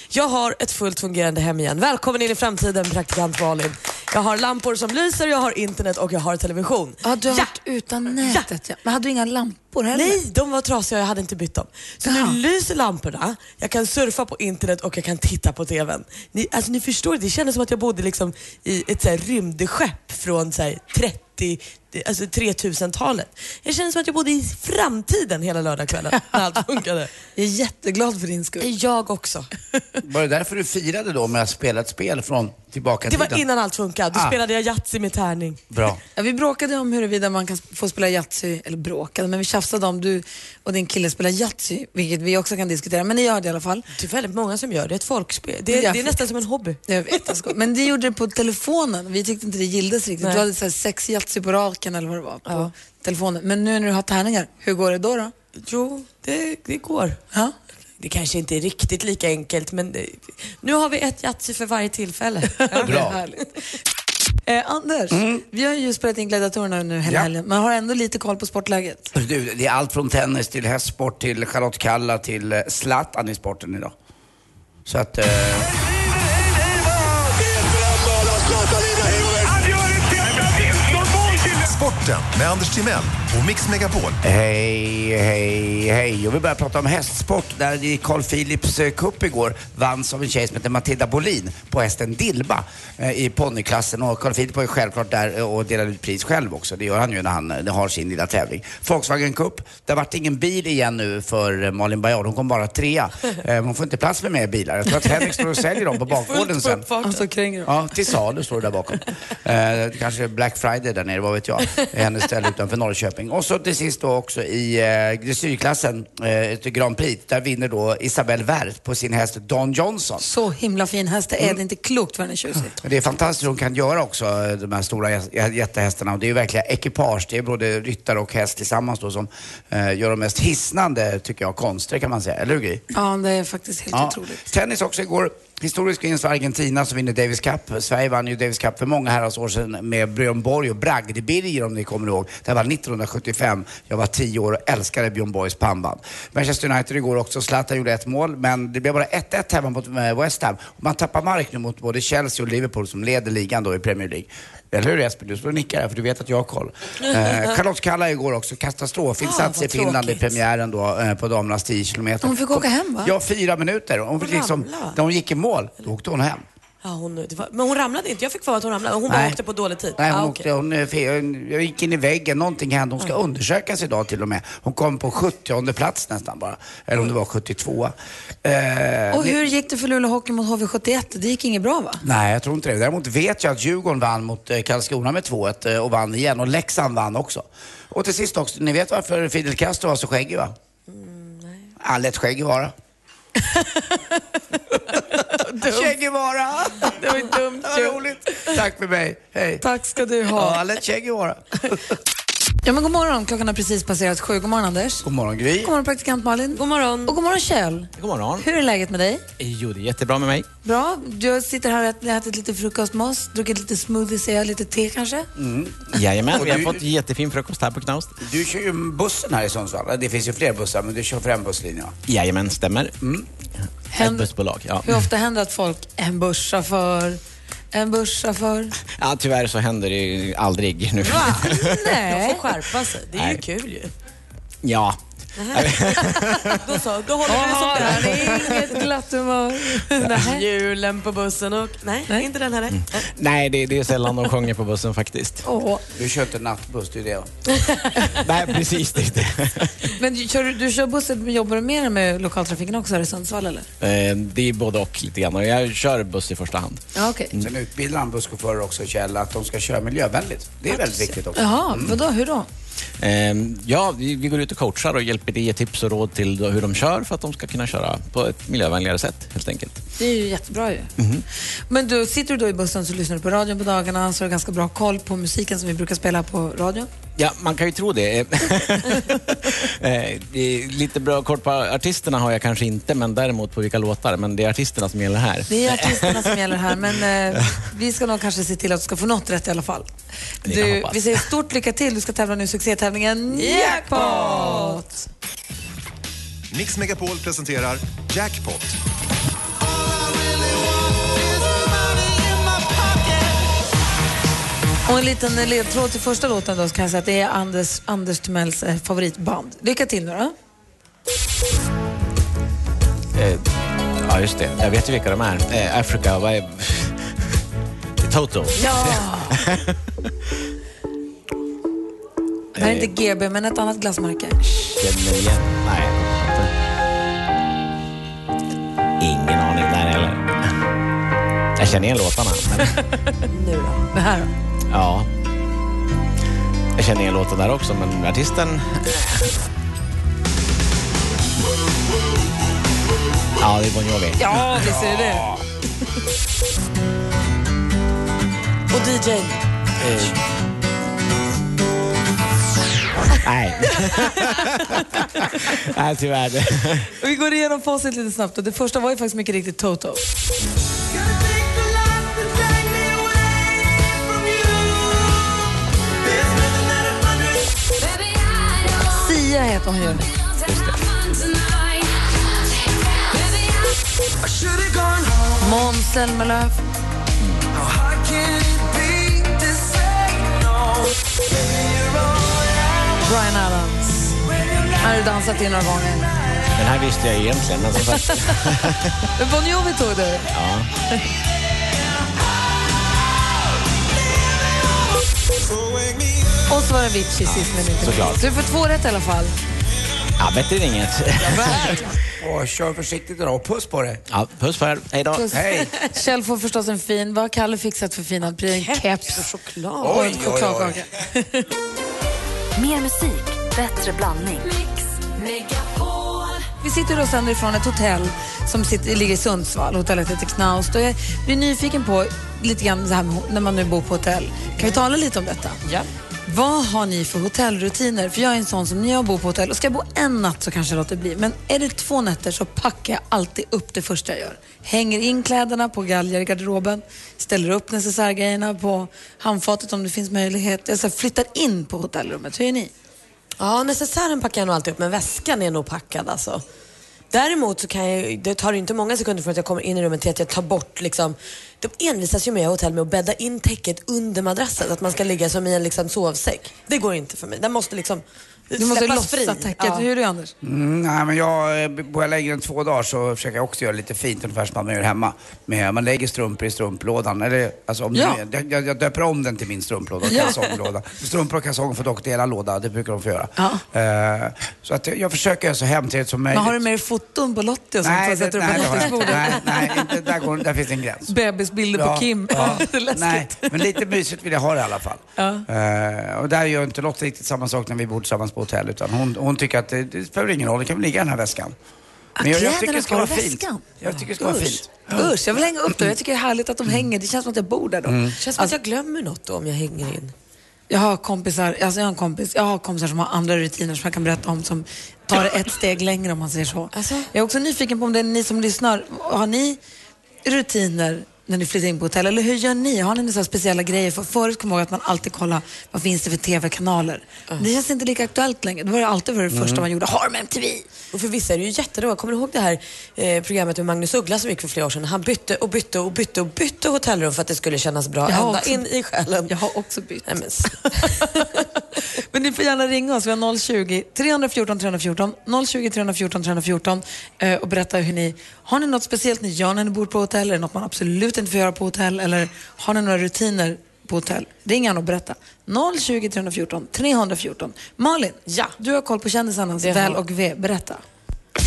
Jag har ett fullt fungerande hem igen. Välkommen in i framtiden praktikant Malin. Jag har lampor som lyser, jag har internet och jag har television. Ja, du har varit utan nätet. Ja. Men hade du inga lampor heller? Nej, de var trasiga och jag hade inte bytt dem. Så Jaha. nu lyser lamporna, jag kan surfa på internet och jag kan titta på TVn. Ni, alltså, ni förstår, det kändes som att jag bodde liksom i ett så här, rymdskepp från så här, 30 Alltså 3000-talet. Jag kände som att jag bodde i framtiden hela lördagskvällen när allt funkade. Jag är jätteglad för din skull. Jag också. Var det därför du firade då med att spela ett spel från tillbaka i Det var tiden? innan allt funkade. Då Ah. spelade jag Yatzy med tärning. Bra. Ja, vi bråkade om huruvida man kan sp- få spela Yatzy, eller bråkade, men vi tjafsade om du och din kille spelar Yatzy, vilket vi också kan diskutera, men ni gör det i alla fall. Det är väldigt många som gör det. Det är ett folkspel. Det, Ja. det är nästan som en hobby. Jag vet, jag skojar. Men det gjorde det på telefonen. Vi tyckte inte det gillades riktigt. Nej. Du hade så här sex Yatzy på raken eller vad det var på Ja. telefonen. Men nu när du har tärningar, hur går det då? då? Jo, det, det går. Ja? Det kanske inte är riktigt lika enkelt men det, nu har vi ett Yatzy för varje tillfälle. Ja. Det är Bra. Mm. härligt. Eh, Anders, vi har ju spelat in Gladiatorerna nu hela Ja. helgen, men har ändå lite koll på sportläget. Du, det är allt från tennis till hästsport till Charlotte Kalla till eh, Zlatan i sporten idag. Så att... Eh, Sporten med Anders Timell och Mix Megapol. hej, hej, hej. Och vi börjar prata om hästsport där i Carl Philips eh, Cup igår vanns av en tjej som heter Matilda Bolin på hästen Dilba eh, i ponnyklassen. Och Carl Philip var ju självklart där eh, och delade ut pris själv också. Det gör han ju när han eh, har sin lilla tävling. Volkswagen Cup, det har varit ingen bil igen nu för eh, Malin Baryard. Hon kom bara trea. Eh, Hon får inte plats med mer bilar. Jag tror att Henrik står och säljer dem på bakgården sen. Han står och kränger Ja, till salu står det där bakom. Eh, kanske Black Friday där nere, vad vet jag. I hennes ställe utanför Norrköping. Och så till sist då också i eh, dressyrklassen, eh, ett Grand Prix, där vinner då Isabelle Werth på sin häst Don Johnson. Så himla fin häst, det är det är inte klokt vad den är tjusig. Men Det är fantastiskt hur hon kan göra också, eh, de här stora jä- jättehästarna. Och det är ju verkligen ekipage. Det är både ryttare och häst tillsammans då som eh, gör de mest hisnande, tycker jag, konster kan man säga. Eller hur Gry? Ja, det är faktiskt helt otroligt. Tennis också igår. Historisk vinst för Argentina som vinner Davis Cup. Sverige vann ju Davis Cup för många herrans år sedan med Björn Borg och Bragd Birger om ni kommer ihåg. Det här var 1975. Jag var 10 år och älskade Björn Borgs pannband. Manchester United igår också. Zlatan gjorde ett mål, men det blev bara 1-1 hemma mot eh, West Ham. Och man tappar mark nu mot både Chelsea och Liverpool som leder ligan då i Premier League. Eller hur Jesper? Du står och nickar här för du vet att jag har koll. Eh, Charlotte Kalla igår också. Katastrofinsats Ah, i vad Finland tråkigt. i premiären då eh, på damernas 10 kilometer. Hon fick åka hem, va? Ja, fyra minuter. Hon fick Hon liksom, ramlade. när hon gick i mål, då åkte hon hem. Ja, hon, det var, men hon ramlade inte. Jag fick för mig att hon ramlade. Hon bara Nej. åkte på dålig tid. Nej, hon, Ah, åkte, okej. Mm. hon, eh, fe- hon jag gick in i väggen, någonting hände. Hon ska undersökas idag till och med. Hon kom på 70 plats nästan bara. Eller om det var 72 eh, Och hur gick det för Luleå Hockey mot HV71? Det gick inget bra va? Nej, jag tror inte det. Däremot vet jag att Djurgården vann mot eh, Karlskrona med 2-1 eh, och vann igen. Och Leksand vann också. Och till sist också, ni vet varför Fidel Castro var så skäggig va? Mm, nej. Han lät skäggig vara. Che Guevara! Det var ju dumt Vad ju. roligt. Tack för mig. Hej. Tack ska du Ja, ha. han lät Che Guevara. Ja men god morgon, klockan har precis passerat sju. God morgon Anders. God morgon Gry. God morgon praktikant Malin. God morgon. Och god morgon Kjell. God morgon. Hur är läget med dig? Jo, det är jättebra med mig. Bra. Du sitter här och ätit- ätit lite frukostmos, druckit lite smoothie, ser jag, lite te kanske? Jajamän, Och vi har du- fått jättefin frukost här på Knaust. Du kör ju bussen här i Sundsvall. Det finns ju fler bussar, men du kör för en busslinje. va? Jajamän, stämmer. Ett Händer, bussbolag, ja. hur ofta händer att folk, en busschaufför, en busschaufför? ja. Tyvärr så händer det ju aldrig nu. Va? De Nej. får skärpa sig. Det är ju Nej. kul ju. Ja. Då så, då håller vi Jaha, som han där. är inget glatt humör. Nej. Julen på bussen och... Nej, Nej. Mm. inte den här. Nej. Nej, det, det är sällan de sjunger på bussen faktiskt. Åh. Du kör inte nattbuss, det är det. va? Nej, precis. Det är det. Men du kör, du kör bussen, men jobbar du mer med lokaltrafiken också här i Sundsvall eller? Eh, Det är både och lite grann. Och Jag kör buss i första hand. Ja, okej. Mm. Sen utbildar han busschaufförer också, Kjell, att de ska köra miljövänligt. Det är väldigt viktigt också. Jaha, vadå, hur då? Eh, Ja, vi vi går ut och coachar och hjälper till, ger tips och råd till hur de kör för att de ska kunna köra på ett miljövänligare sätt helt enkelt. Det är ju jättebra ju. Mhm. Men du, sitter du då i bussen så lyssnar du på radion på dagarna så har du ganska bra koll på musiken som vi brukar spela på radion. Ja, man kan ju tro det. Eh, det är lite bra kort på artisterna har jag kanske inte, men däremot på vilka låtar. Men det är artisterna som gäller här. Det är artisterna som gäller här, men eh, vi ska nog kanske se till att du ska få något rätt i alla fall. Det kan jag Du, hoppas. vi säger stort lycka till. Du ska tävla nu i succétävlingen Jackpot! Mix Megapol presenterar Jackpot. Och en liten ledtråd till första låten då så kan jag säga att det är Anders, Anders Timells eh, favoritband. Lycka till nu då. Eh, ja, just det. Jag vet ju vilka de är. Eh, Africa, vad är... Toto. Ja! Det här är inte GB, men ett annat glassmärke. Känner igen. Nej. Ingen aning. Nej, eller. Jag känner igen låtarna. Men, Det här då? ja. Jag känner igen låten där också, men artisten... Ja, det är Bon Jovi. Ja, visst är det det. Och DJ. n. Eh. Nej. Nej, tyvärr. Och vi går igenom facit lite snabbt. Och det första var ju faktiskt mycket riktigt Toto. Sia heter hon ju. Måns Zelmerlöw. Bryan Adams. Han har du dansat till några gånger. Den här visste jag egentligen, men som sagt. Men Bon Jovi tog du. Och så var det Avicii sist men inte såklart. minst. Du får två rätt i alla fall. Ja, bättre än inget. Och kör försiktigt idag och puss på dig. Ja, puss på er. Hej då. Puss. Hej. Kjell får förstås en fin, vad har Kalle fixat för fina pryl? En keps Choklad. och en Oj, oj, oj. chokladkaka. Mer musik, bättre blandning. Vi sitter och sänder ifrån ett hotell som sitter, ligger i Sundsvall. Hotellet heter Knaust. Och jag blir nyfiken på lite grann så här, med- när man nu bor på hotell. Kan vi tala lite om detta? Ja. Vad har ni för hotellrutiner? För jag är en sån som när jag bor på hotell och ska jag bo en natt så kanske jag låter bli. Men är det två nätter så packar jag alltid upp det första jag gör. Hänger in kläderna på galgar i garderoben, ställer upp necessärgrejerna på handfatet om det finns möjlighet. Jag så här, flyttar in på hotellrummet. Hur är ni? Ja, necessären packar jag nog alltid upp, men väskan är nog packad alltså. Däremot så kan jag, det tar inte många sekunder från att jag kommer in i rummet till att jag tar bort liksom, de envisas ju med i hotell med att bädda in täcket under madrassen, att man ska ligga som i en liksom sovsäck. Det går inte för mig. Den måste liksom Du måste släppas lossa fri. täcket. Ja. Hur är det Anders? Mm, nej, men jag, eh, bor jag längre än två dagar så försöker jag också göra lite fint, ungefär som man gör hemma. Men man lägger strumpor i strumplådan. Eller, alltså, om Ja. det, jag, jag döper om den till min strumplåda och Ja. kalsonglåda. Strumpor och kalsonger får dock dela låda, det brukar de få göra. Ja. Eh, så att jag försöker göra så hemtrevligt som Men möjligt. har du med dig foton på Lottie och sånt? Nej, så sätter det- du på nej, det har jag Lotties inte. bord? Nej, nej inte, där, går, där finns en gräns. Bebisbilder Ja, på Kim. ja. det är läskigt. Nej, men lite mysigt vill jag ha det i alla fall. Eh, och där gör inte Lotta riktigt samma sak när vi bor tillsammans på hotell. Utan hon, hon tycker att det, det spelar ingen roll, det kan väl ligga i den här väskan. Men jag, jag tycker det ska vara fint. Jag tycker det ska vara fint. Usch, jag vill hänga upp dem. Jag tycker det är härligt att de hänger. Det känns som att jag bor där då. Mm. Känns som att jag glömmer något då om jag hänger in. Jag har kompisar, alltså jag har, en kompis, jag har kompisar som har andra rutiner som jag kan berätta om som tar det ett steg längre om man säger så. Alltså? Jag är också nyfiken på om det är ni som lyssnar. Har ni rutiner när ni flyttar in på hotell? Eller hur gör ni? Har ni några så här speciella grejer? För förut kom jag ihåg att man alltid kollade vad finns det för TV-kanaler. Det känns inte lika aktuellt längre. Det var det alltid för det första Mm. man gjorde. Har de MTV? Och för vissa är det ju jättebra. Kommer du ihåg det här eh, programmet med Magnus Uggla som gick för flera år sedan? Han bytte och bytte och bytte och bytte hotellrum för att det skulle kännas bra Jag har ända också- in i själen. Jag har också bytt. Nej, men, s- Men ni får gärna ringa oss. Vi har 020 314 314. 020 314 314. eh, Och berätta hur ni... Har ni något speciellt ni gör när ni bor på hotell? Eller något man absolut inte får göra på hotell? Eller har ni några rutiner på hotell? Ring gärna och berätta. 020 314 314. Malin, ja. du har koll på kändisarnas Det har väl jag. och ve. Berätta.